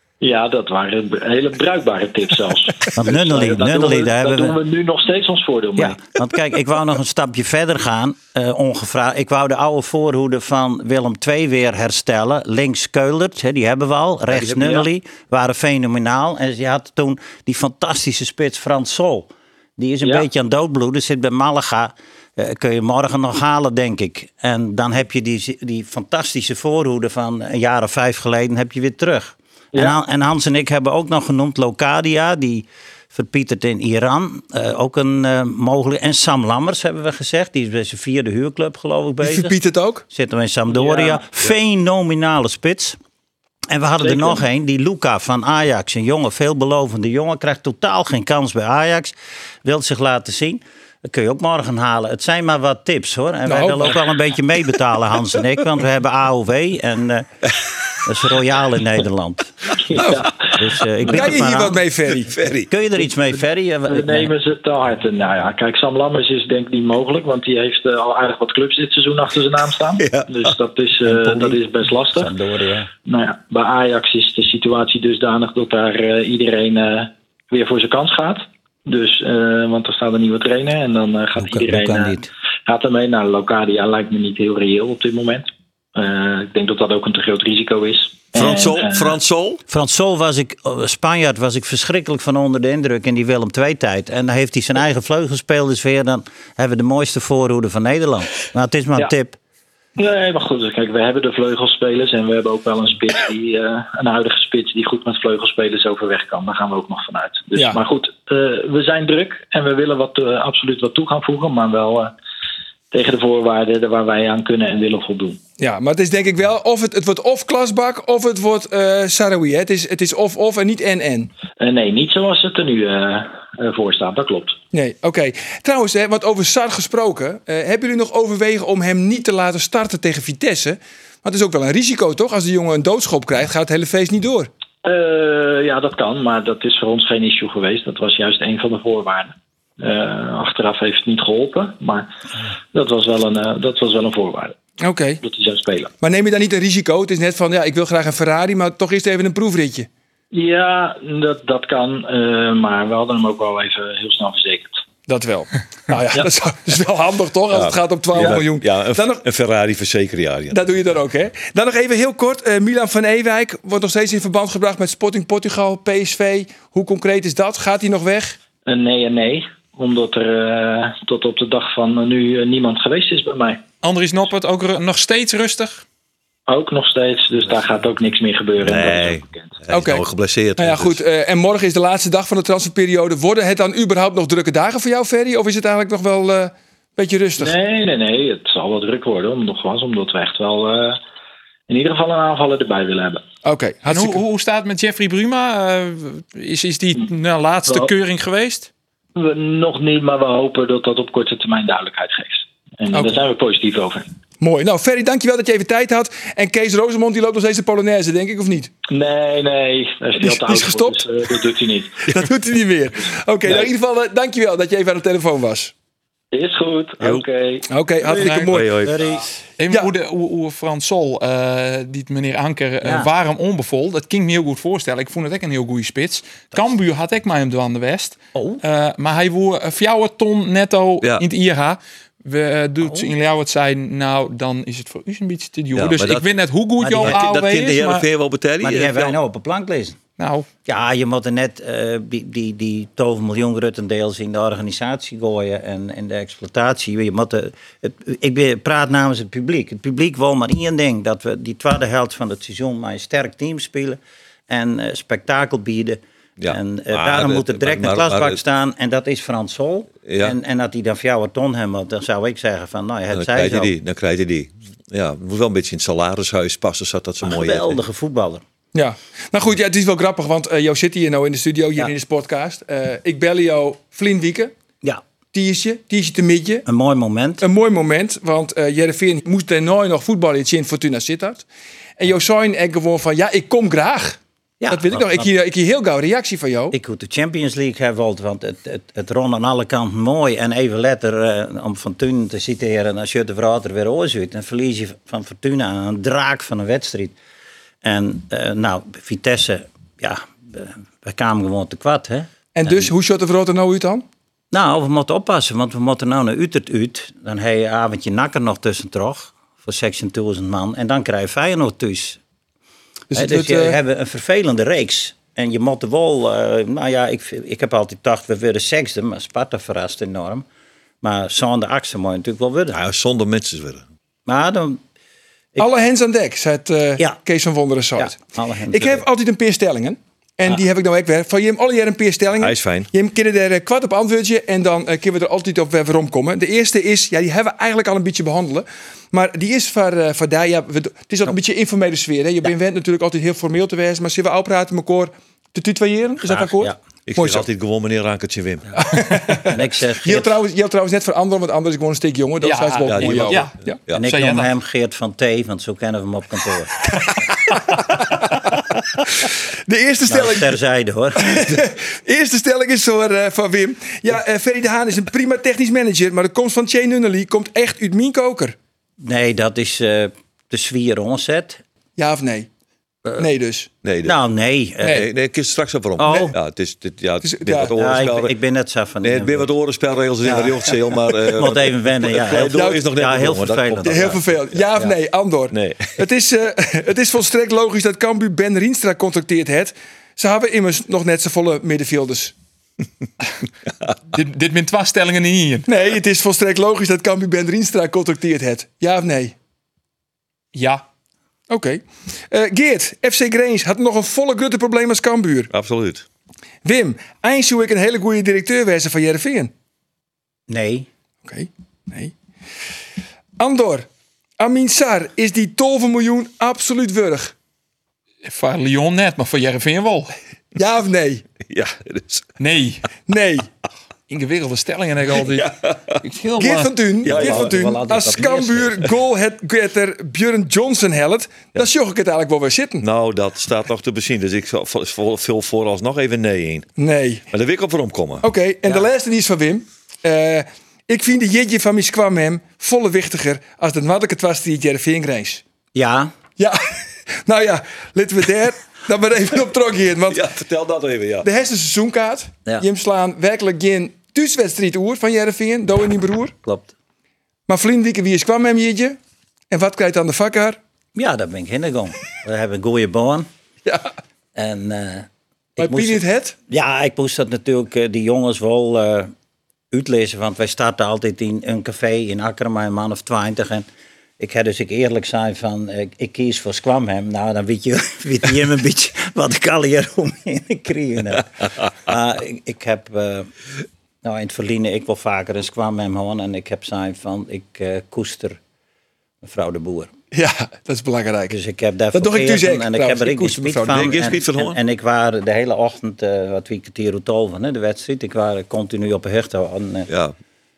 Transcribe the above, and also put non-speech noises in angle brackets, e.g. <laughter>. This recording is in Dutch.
Ja, dat waren hele bruikbare tips zelfs. <laughs> Want Nunnally, daar doen Nunnally, we, daar hebben doen we... nu nog steeds ons voordeel mee. Ja, want kijk, ik wou nog een stapje verder gaan, eh, ongevraagd. Ik wou de oude voorhoede van Willem II weer herstellen. Links Keulert, hè, die hebben we al. Rechts hebben ja. Waren fenomenaal. En je had toen die fantastische spits Frans Sol. Die is een Ja. beetje aan doodbloeden, zit bij Malaga. Eh, kun je morgen nog halen, denk ik. En dan heb je die, die fantastische voorhoede van een jaar of vijf geleden heb je weer terug. En, Ja. Han- en Hans en ik hebben ook nog genoemd Locadia, die verpietert in Iran. Eh, ook een eh, mogelijk. En Sam Lammers hebben we gezegd, die is bij zijn vierde huurclub geloof ik Die bezig. verbiedt het ook. Zitten we in Sampdoria. Ja. Fenomenale spits. En we hadden Zeker. er nog een, die Luca van Ajax. Een jonge, veelbelovende jongen. Krijgt totaal geen kans bij Ajax. Wil zich laten zien. Dat kun je ook morgen halen. Het zijn maar wat tips hoor. En wij Nou. willen ook wel een beetje meebetalen, Hans en ik. Want we hebben AOW. En eh, dat is royaal in Nederland. Ja. Dus eh, ik Kan je hier aan. wat mee, Ferry? Ferry. Kun je er iets mee, Ferry? We nemen ze te hard. Nou ja, kijk, Sam Lammers is denk ik niet mogelijk, want die heeft eh, al aardig wat clubs dit seizoen achter zijn naam staan. Ja. Dus dat is, eh, dat is best lastig. Sampdoria. Nou ja, bij Ajax is de situatie dusdanig dat daar eh, iedereen eh, weer voor zijn kans gaat. Dus, eh, want er staat een nieuwe trainer en dan eh, gaat Hoe iedereen hoe kan eh, gaat ermee. Nou, Locadia lijkt me niet heel reëel op dit moment. Eh, ik denk dat dat ook een te groot risico is. Fransol, En, Fransol? Frans Sol was ik, Spanjaard was ik verschrikkelijk van onder de indruk in die Willem II-tijd. En dan heeft hij zijn eigen vleugelspelers weer. Dan hebben we de mooiste voorhoede van Nederland. Maar het is maar een Ja. tip. Nee, maar goed, kijk, we hebben de vleugelspelers en we hebben ook wel een spits die, eh, een huidige spits die goed met vleugelspelers overweg kan. Daar gaan we ook nog vanuit. Dus, Ja. Maar goed, eh, we zijn druk en we willen wat, eh, absoluut wat toe gaan voegen, maar wel tegen de voorwaarden waar wij aan kunnen en willen voldoen. Ja, maar het is denk ik wel, of het, het wordt of Klasbak of het wordt eh Sarawi. Het is, het is of of en niet en en. Eh, nee, niet zoals het er nu eh, voor staat, dat klopt. Nee, oké. Trouwens, hè, want over Sar gesproken. hebben jullie nog overwegen om hem niet te laten starten tegen Vitesse? Want het is ook wel een risico, toch? Als de jongen een doodschop krijgt, gaat het hele feest niet door. Ja, dat kan, maar dat is voor ons geen issue geweest. Dat was juist een van de voorwaarden. Eh, achteraf heeft het niet geholpen, maar dat was wel een, eh, dat was wel een voorwaarde. Oké. Dat hij zou spelen. Maar neem je dan niet een risico? Het is net van, ja, ik wil graag een Ferrari, maar toch eerst even een proefritje. Ja, dat, dat kan. eh, maar we hadden hem ook wel even heel snel verzekerd. Dat wel. <laughs> nou ja, Dat, is, dat is wel handig, toch? Als het gaat om 12 miljoen. Ja, een, Dan nog, een Ferrari verzekeraar. Ja. dat doe je dan ook, hè? Dan nog even heel kort. eh, Milan van Ewijk wordt nog steeds in verband gebracht met Sporting Portugal, PSV. Hoe concreet is dat? Gaat hij nog weg? Een nee en nee. Omdat er eh, tot op de dag van nu eh, niemand geweest is bij mij. Andries Noppert ook nog steeds rustig. Ook nog steeds. Dus daar gaat ook niks meer gebeuren. Nee. Oké. nou geblesseerd. Nou ja, dus- goed. eh, en morgen is de laatste dag van de transferperiode. Worden het dan überhaupt nog drukke dagen voor jou, Ferry? Of is het eigenlijk nog wel eh, een beetje rustig? Nee, nee, nee. Het zal wel druk worden. om- Nogmaals, omdat we echt wel eh, in ieder geval een aanvaller erbij willen hebben. Oké, En hoe, hartstikke hoe staat het met Jeffrey Bruma? Eh, is, is die nou, laatste Wel. keuring geweest? We, nog niet, maar we hopen dat dat op korte termijn duidelijkheid geeft. En eh, daar zijn we positief over. mooi. Nou, Ferry, dankjewel dat je even tijd had. En Kees Rosemond, die loopt nog steeds de Polonaise, denk ik, of niet? Nee, nee. Daar is Die is- hij die is voor, gestopt? dus, eh, dat doet hij niet. <laughs> Dat doet hij niet meer. Oké, nou, in ieder geval, eh, dankjewel dat je even aan de telefoon was. Is goed. Oké. Oké, hartstikke mooi. Hoi, hoi. Sorry. Even Ja. hoe, de, hoe, hoe Frans Sol, eh, die meneer Anker, eh, Ja. waarom onbevol? Dat kan ik me heel goed voorstellen. Ik vond het ook een heel goede spits. Cambuur had ik mij hem door aan de West. Oh. Eh, maar hij woer een fjouwer ton netto Ja. in het IRH. We uh, doet in jou het zijn, nou dan is het voor u een beetje te duur. Ja, dus ik dat- weet net hoe goed jouw dat- Dat AOW kind de is. Heer Maar, Veer wel betalen. Maar die Je hebben wij nou op een plank lezen. Nou, Ja, je moet er net eh, die, die, die 12 miljoen gruttendeels in de organisatie gooien en in de exploitatie. Je moet de, het, ik ben- praat namens het publiek. Het publiek wil maar één ding: dat we die tweede helft van het seizoen maar een sterk team spelen en eh, spektakel bieden. Ja, en eh, maar daarom moet er direct maar- een maar- klasbak maar- staan en dat is Frans Sol. Ja. En, en dat hij dan voor jou een ton hebben, dan zou ik zeggen van nou ja, dan het zij krijg je zo. die. Dan krijg je die. Ja, het moet wel een beetje in het salarishuis passen, zodat dat zo Een mooi is. geweldige voetballer. Ja, nou goed, ja, het is wel grappig, want eh jou zit hier nou in de studio, hier Ja. in de podcast. Eh, ik bel jou Vlien Wieken, Ja, Tiertje, Tiertje te midje. een mooi moment. Een mooi moment, want eh Jereveen moest er nooit nog voetballen in Fortuna Sittard. En jou en gewoon van, ja, ik kom graag. Ja, dat weet ik nog. Ik hier, ik hier heel gauw reactie van jou. Ik moet de Champions League hebben, want het, het, het rond aan alle kanten mooi. En even letter, eh, om Fortuna te citeren, als je de verhaal weer oorzit, dan verlies je van Fortuna aan een draak van een wedstrijd. En eh, nou, Vitesse, ja, eh, we kwamen gewoon te kwad, hè. en dus, hoe shot de Vroot er nou uit dan? Nou, we moeten oppassen, want we moeten nou naar Utrecht uit. Dan heb je een avondje nakker nog tussen toch, voor 16.000 man. En dan krijg je Feyenoord thuis. Dus dus je eh, hebt een vervelende reeks. En je moet wel, eh, nou ja, ik, ik heb altijd gedacht, we willen zesde, maar Sparta verrast enorm. Maar zonder Axel moet je natuurlijk wel willen. Ja, zonder mensen willen. Maar dan, ik- alle hens aan dek, zei het, eh, Ja. Kees van Wonderen ja, site. alle hens Ik heb altijd een paar stellingen. En die heb ik nou ook weer. Van hebt alle jaren een paar stellingen. Hij is fijn. Je hebt er eh, kwart op antwoordje en dan eh, kunnen we er altijd op weer waarom komen. De eerste is, ja, die hebben we eigenlijk al een beetje behandelen. Maar die is voor, eh voor daar, ja, we- het is ook een beetje informele sfeer. Hè? Je bent natuurlijk altijd heel formeel te wezen. Maar zullen we praten met elkaar te tutoyeren? Is dat akkoord? ja. Ik Mooi zeg zo. altijd gewoon meneer Rankertje Wim. <laughs> En ik zeg Je had trouwens, je had trouwens net voor anderen, want anders is gewoon een stuk jonger. Dat Ja, is wel ja, mooi. Ja. ja. Ja. en ik noem hem Geert van T, want zo kennen we hem op kantoor. <laughs> De eerste nou, stelling, terzijde hoor. <laughs> eerste stelling is voor, eh, van Wim. Ja, eh Ferry de Haan is een prima technisch manager. Maar de komst van Shane Nunnally komt echt uit mijn koker. Nee, dat is eh, de zwier onzet. Ja of nee? Nee dus. Nee, dat- Nou, nee. eh, nee, nee, ik kies straks op waarom. Oh. Ja, het is, dit, ja, het is, Het wat ja, ik, ben net zo van... Nee, het weer wat orenspelregels in de jeugdzeel, maar... eh, <laughs> Ik moet even wennen, ja. het Heel- is nog net ja, heel vervelend. Heel. Ja of nee, Andor? Nee. Het is, eh, <laughs> het is volstrekt logisch dat Cambuur Ben Rienstra contacteerd heeft. Ze hebben immers nog net z'n volle middenvelders. <laughs> Dit, dit zijn twee stellingen niet hier. Nee, het is volstrekt logisch dat Cambuur Ben Rienstra contacteerd heeft. Ja of nee? Ja. Oké. Eh, Geert, FC Greens had nog een volle grote probleem als Cambuur. Absoluut. Wim, eind ik een hele goede directeur wezen van Jereveen. Nee. Oké, nee. Andor, Amin Sar, is die 12 miljoen absoluut wurg? Voor Lyon net, maar voor Jereveen wel. Ja of nee? <laughs> Ja, dus, Nee. Nee. Ingewikkelde stellingen heb <laughs> ik altijd. Ik heel Geert maar- van Tuin, Ja, Geert ja, van altijd als Cambuur goal het getter Björn Johnson helpt, dan zag ik het eigenlijk wel weer zitten. nou, dat staat nog te bezien. Dus ik zal- vul vooralsnog even nee in. Nee. Maar daar wil ik op waarom komen. Oké, en de laatste die is van Wim. Eh, ik vind de jitje van Miss Kwam volle wichtiger als de makkelijke was die Jereveen Greens. Ja. Ja, <laughs> nou ja, laten we daar dan maar even op trok hier. Want <laughs> Ja, vertel dat even, ja. de hersen seizoenkaart, Ja. Jim slaan werkelijk geen thuiswedstrijd oer van Jereveen, Doe en die broer. Klopt. Maar vriendelijke wie is kwam hem jitje? En wat krijgt dan de vakker? Ja, daar ben ik gegaan. We hebben een goede baan. Ja, En maar ik moest, het het? ja, ik moest dat natuurlijk eh, die jongens wel eh, uitlezen. Want wij starten altijd in een café in Akkerma, een man of twintig. En ik heb dus ik eerlijk zijn van, eh, ik kies voor Squamham. Nou, dan weet je, <laughs> weet je een beetje wat ik al hier omheen <laughs> heb. Maar ik, ik heb, eh, nou in het verliezen, ik wil vaker een Squamham gewoon. En ik heb zijn van, ik eh, koester mevrouw de Boer. Ja, dat is belangrijk. Dus ik heb daar Dat doe ik dus En ik heb er Ik ik mevrouw van. de Boer. Ik En, en, en ik was de hele ochtend, eh wat wie tol van hè, de wedstrijd. Ik was continu op een hecht. Ja,